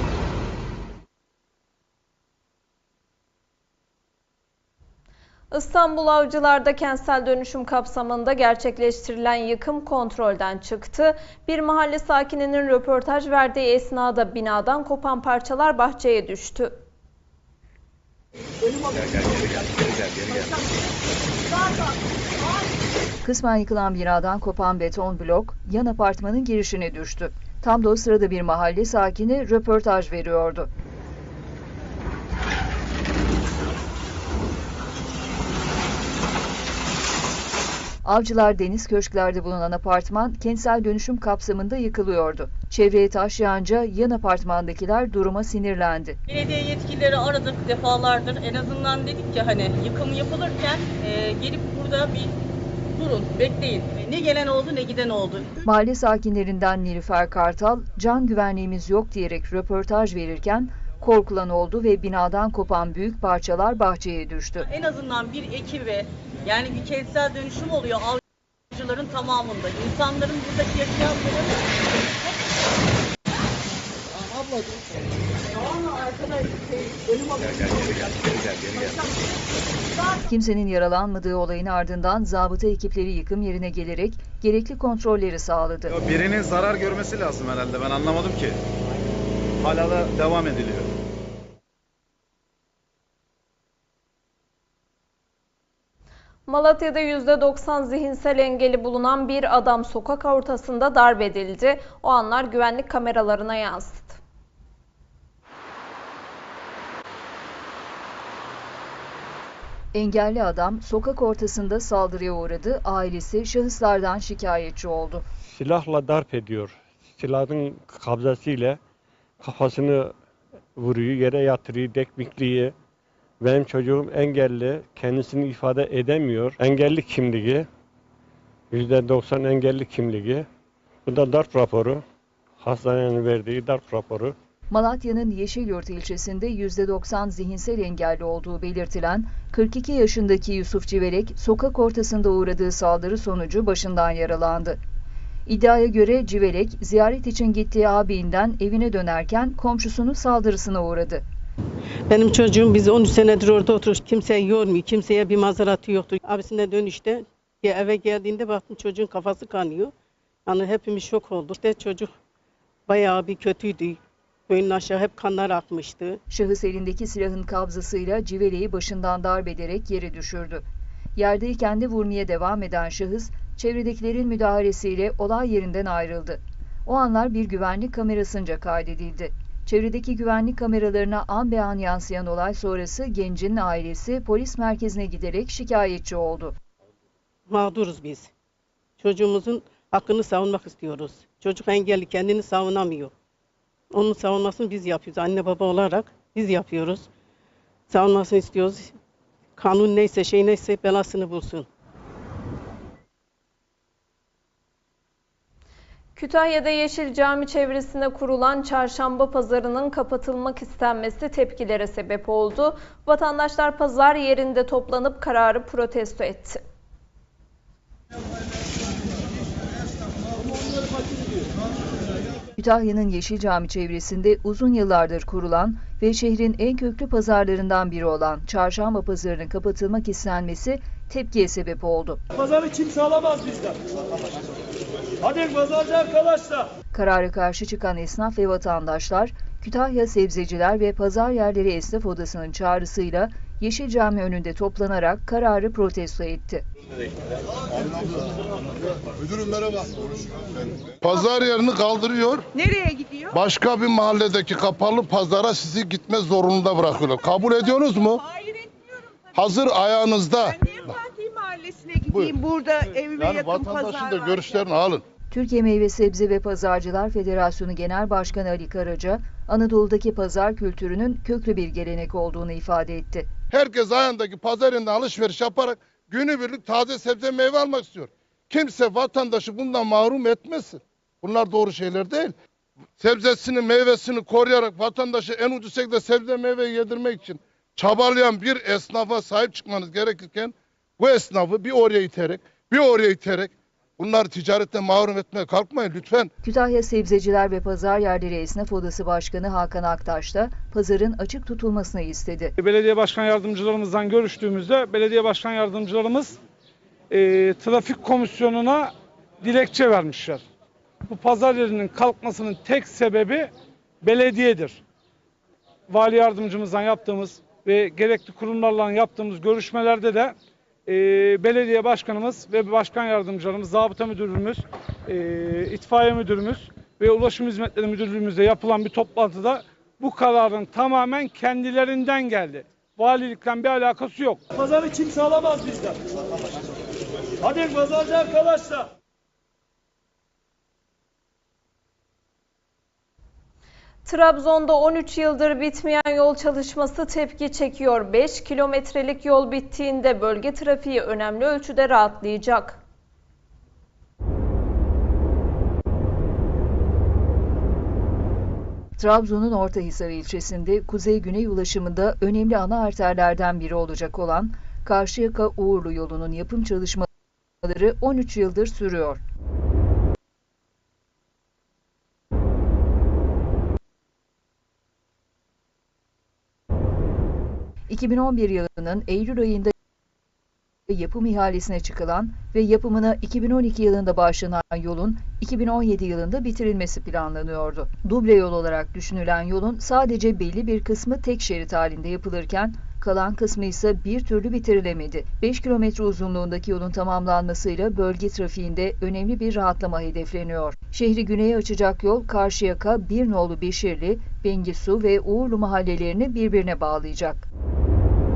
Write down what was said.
İstanbul Avcılar'da kentsel dönüşüm kapsamında gerçekleştirilen yıkım kontrolden çıktı. Bir mahalle sakininin röportaj verdiği esnada binadan kopan parçalar bahçeye düştü. Kısmen yıkılan binadan kopan beton blok yan apartmanın girişine düştü. Tam da o sırada bir mahalle sakini röportaj veriyordu. Avcılar Deniz Köşkler'de bulunan apartman kentsel dönüşüm kapsamında yıkılıyordu. Çevreye taş yağınca yan apartmandakiler duruma sinirlendi. Belediye yetkilileri aradık defalardır. En azından dedik ki hani yıkım yapılırken e, gelip burada bir durun, bekleyin. Ne gelen oldu ne giden oldu. Mahalle sakinlerinden Nilüfer Kartal, can güvenliğimiz yok diyerek röportaj verirken korkulan oldu ve binadan kopan büyük parçalar bahçeye düştü. En azından bir ekibe yani bir kentsel dönüşüm oluyor avcıların tamamında. İnsanların buradaki yaşayanların Kimsenin yaralanmadığı olayın ardından zabıta ekipleri yıkım yerine gelerek gerekli kontrolleri sağladı. Ya Birinin zarar görmesi lazım herhalde. Ben anlamadım ki. Hala da devam ediliyor. Malatya'da %90 zihinsel engeli bulunan bir adam sokak ortasında darp edildi. O anlar güvenlik kameralarına yansıdı. Engelli adam sokak ortasında saldırıya uğradı. Ailesi şahıslardan şikayetçi oldu. silahla darp ediyor. Silahın kabzasıyla kafasını vuruyor, yere yatırıyor, dekmikliyor. Benim çocuğum engelli, kendisini ifade edemiyor. Engelli kimliği, %90 engelli kimliği. Bu da darp raporu. Hastanenin verdiği darp raporu. Malatya'nın Yeşilyurt ilçesinde %90 zihinsel engelli olduğu belirtilen 42 yaşındaki Yusuf Civelek sokak ortasında uğradığı saldırı sonucu başından yaralandı. İddiaya göre Civelek ziyaret için gittiği abiinden evine dönerken komşusunun saldırısına uğradı. Benim çocuğum biz 13 senedir orada oturuyoruz. Kimseyi yormuyor. Kimseye bir mazeratı yoktur. Abisine dönüşte ya eve geldiğinde baktım çocuğun kafası kanıyor. Yani hepimiz şok olduk. İşte çocuk bayağı bir kötüydü. Boynun aşağı hep kanlar akmıştı. Şahıs elindeki silahın kabzasıyla Civele'yi başından darp ederek yere düşürdü. Yerdeyken de vurmaya devam eden şahıs, çevredekilerin müdahalesiyle olay yerinden ayrıldı. O anlar bir güvenlik kamerasınca kaydedildi. Çevredeki güvenlik kameralarına an be an yansıyan olay sonrası gencin ailesi polis merkezine giderek şikayetçi oldu. Mağduruz biz. Çocuğumuzun hakkını savunmak istiyoruz. Çocuk engelli kendini savunamıyor. Onun savunmasını biz yapıyoruz. Anne baba olarak biz yapıyoruz. Savunmasını istiyoruz. Kanun neyse şey neyse belasını bulsun. Kütahya'da Yeşil Cami çevresinde kurulan çarşamba pazarının kapatılmak istenmesi tepkilere sebep oldu. Vatandaşlar pazar yerinde toplanıp kararı protesto etti. Kütahya'nın Yeşil Cami çevresinde uzun yıllardır kurulan ve şehrin en köklü pazarlarından biri olan Çarşamba Pazarı'nın kapatılmak istenmesi tepkiye sebep oldu. Pazarı kimse alamaz bizden. Hadi pazarcı arkadaşlar. Karara karşı çıkan esnaf ve vatandaşlar, Kütahya Sebzeciler ve Pazar Yerleri Esnaf Odası'nın çağrısıyla Yeşil Cami önünde toplanarak kararı protesto etti. Pazar yerini kaldırıyor. Nereye gidiyor? Başka bir mahalledeki kapalı pazara sizi gitme zorunda bırakıyorlar. Kabul ediyorsunuz mu? Hayır etmiyorum. Hazır ayağınızda. Ben Gideyim? Burada evime Yani yakın vatandaşın pazar da var. görüşlerini alın. Türkiye Meyve Sebze ve Pazarcılar Federasyonu Genel Başkanı Ali Karaca, Anadolu'daki pazar kültürünün köklü bir gelenek olduğunu ifade etti. Herkes ayağındaki pazar yerinde alışveriş yaparak günübirlik taze sebze meyve almak istiyor. Kimse vatandaşı bundan mahrum etmesin. Bunlar doğru şeyler değil. Sebzesini, meyvesini koruyarak vatandaşı en ucuz şekilde sebze meyve yedirmek için çabalayan bir esnafa sahip çıkmanız gerekirken bu esnafı bir oraya iterek, bir oraya iterek bunları ticaretten mahrum etmeye kalkmayın lütfen. Kütahya Sebzeciler ve Pazar Yerleri Esnaf Odası Başkanı Hakan Aktaş da pazarın açık tutulmasını istedi. Belediye başkan yardımcılarımızdan görüştüğümüzde belediye başkan yardımcılarımız e, trafik komisyonuna dilekçe vermişler. Bu pazar yerinin kalkmasının tek sebebi belediyedir. Vali yardımcımızdan yaptığımız ve gerekli kurumlarla yaptığımız görüşmelerde de e, belediye başkanımız ve başkan yardımcılarımız, zabıta müdürümüz, e, itfaiye müdürümüz ve ulaşım hizmetleri müdürlüğümüzde yapılan bir toplantıda bu kararın tamamen kendilerinden geldi. Valilikten bir alakası yok. Pazarı kimse alamaz bizden. Hadi pazarcı arkadaşlar. Trabzon'da 13 yıldır bitmeyen yol çalışması tepki çekiyor. 5 kilometrelik yol bittiğinde bölge trafiği önemli ölçüde rahatlayacak. Trabzon'un Ortahisar ilçesinde kuzey-güney ulaşımında önemli ana arterlerden biri olacak olan Karşıyaka Uğurlu yolunun yapım çalışmaları 13 yıldır sürüyor. ...2011 yılının Eylül ayında yapım ihalesine çıkılan ve yapımına 2012 yılında başlanan yolun 2017 yılında bitirilmesi planlanıyordu. Duble yol olarak düşünülen yolun sadece belli bir kısmı tek şerit halinde yapılırken kalan kısmı ise bir türlü bitirilemedi. 5 kilometre uzunluğundaki yolun tamamlanmasıyla bölge trafiğinde önemli bir rahatlama hedefleniyor. Şehri güneye açacak yol Karşıyaka, Birnolu Beşirli, Bengisu ve Uğurlu mahallelerini birbirine bağlayacak.